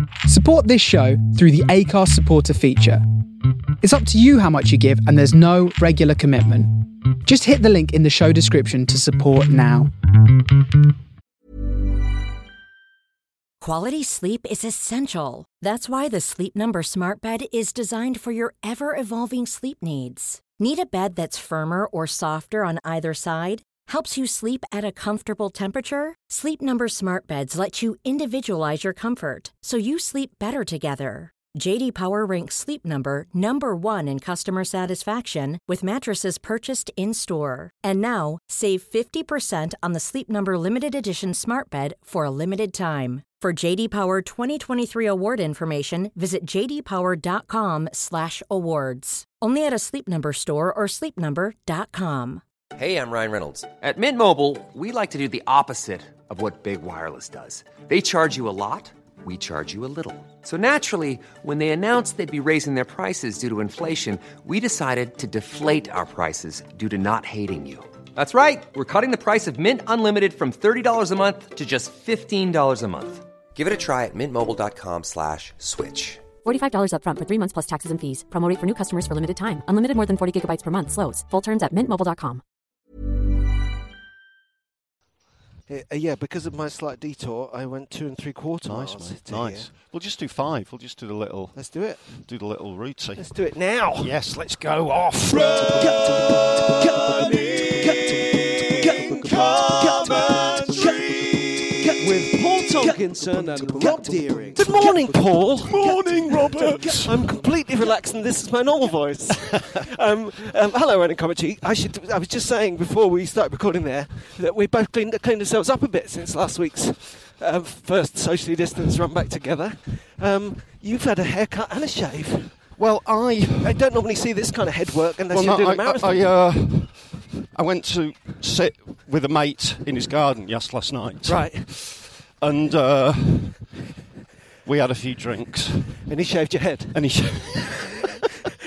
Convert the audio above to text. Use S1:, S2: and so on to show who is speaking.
S1: Support this show through the ACARS supporter feature. It's up to you how much you give, and there's no regular commitment. Just hit the link in the show description to support now.
S2: Quality sleep is essential. That's why the Sleep Number Smart Bed is designed for your ever evolving sleep needs. Need a bed that's firmer or softer on either side? Helps you sleep at a comfortable temperature? Sleep Number Smart Beds let you individualize your comfort so you sleep better together. JD Power ranks Sleep Number number 1 in customer satisfaction with mattresses purchased in-store. And now, save 50% on the Sleep Number limited edition Smart Bed for a limited time. For JD Power 2023 award information, visit jdpower.com/awards. Only at a Sleep Number store or sleepnumber.com.
S3: Hey, I'm Ryan Reynolds. At Mint Mobile, we like to do the opposite of what Big Wireless does. They charge you a lot, we charge you a little. So naturally, when they announced they'd be raising their prices due to inflation, we decided to deflate our prices due to not hating you. That's right. We're cutting the price of Mint Unlimited from $30 a month to just $15 a month. Give it a try at mintmobile.com slash switch.
S4: $45 upfront for three months plus taxes and fees. Promote for new customers for limited time. Unlimited more than 40 gigabytes per month. Slows. Full terms at mintmobile.com.
S5: Uh, yeah, because of my slight detour, I went two and three quarter
S6: Nice,
S5: miles.
S6: mate.
S5: to
S6: Nice.
S5: here.
S6: We'll just do five. We'll just do the little,
S5: Let's do it.
S6: do the little routine.
S5: Let's do it now.
S6: Yes, let's go off.
S5: With Paul Tomkinson and Rob Deering.
S6: Good morning, Paul.
S5: Morning,
S6: Robert.
S5: I'm completely relaxed, and this is my normal voice. um, um, hello, Anna Comedy. I should. I was just saying before we started recording there that we both cleaned, cleaned ourselves up a bit since last week's um, first socially distanced run back together. Um, you've had a haircut and a shave.
S6: Well, I.
S5: I don't normally see this kind of head work unless
S6: Well,
S5: you're doing
S6: no,
S5: a marathon.
S6: I, I, uh, I went to sit with a mate in his garden yes last night,
S5: right,
S6: and uh, we had a few drinks,
S5: and he shaved your head.
S6: and he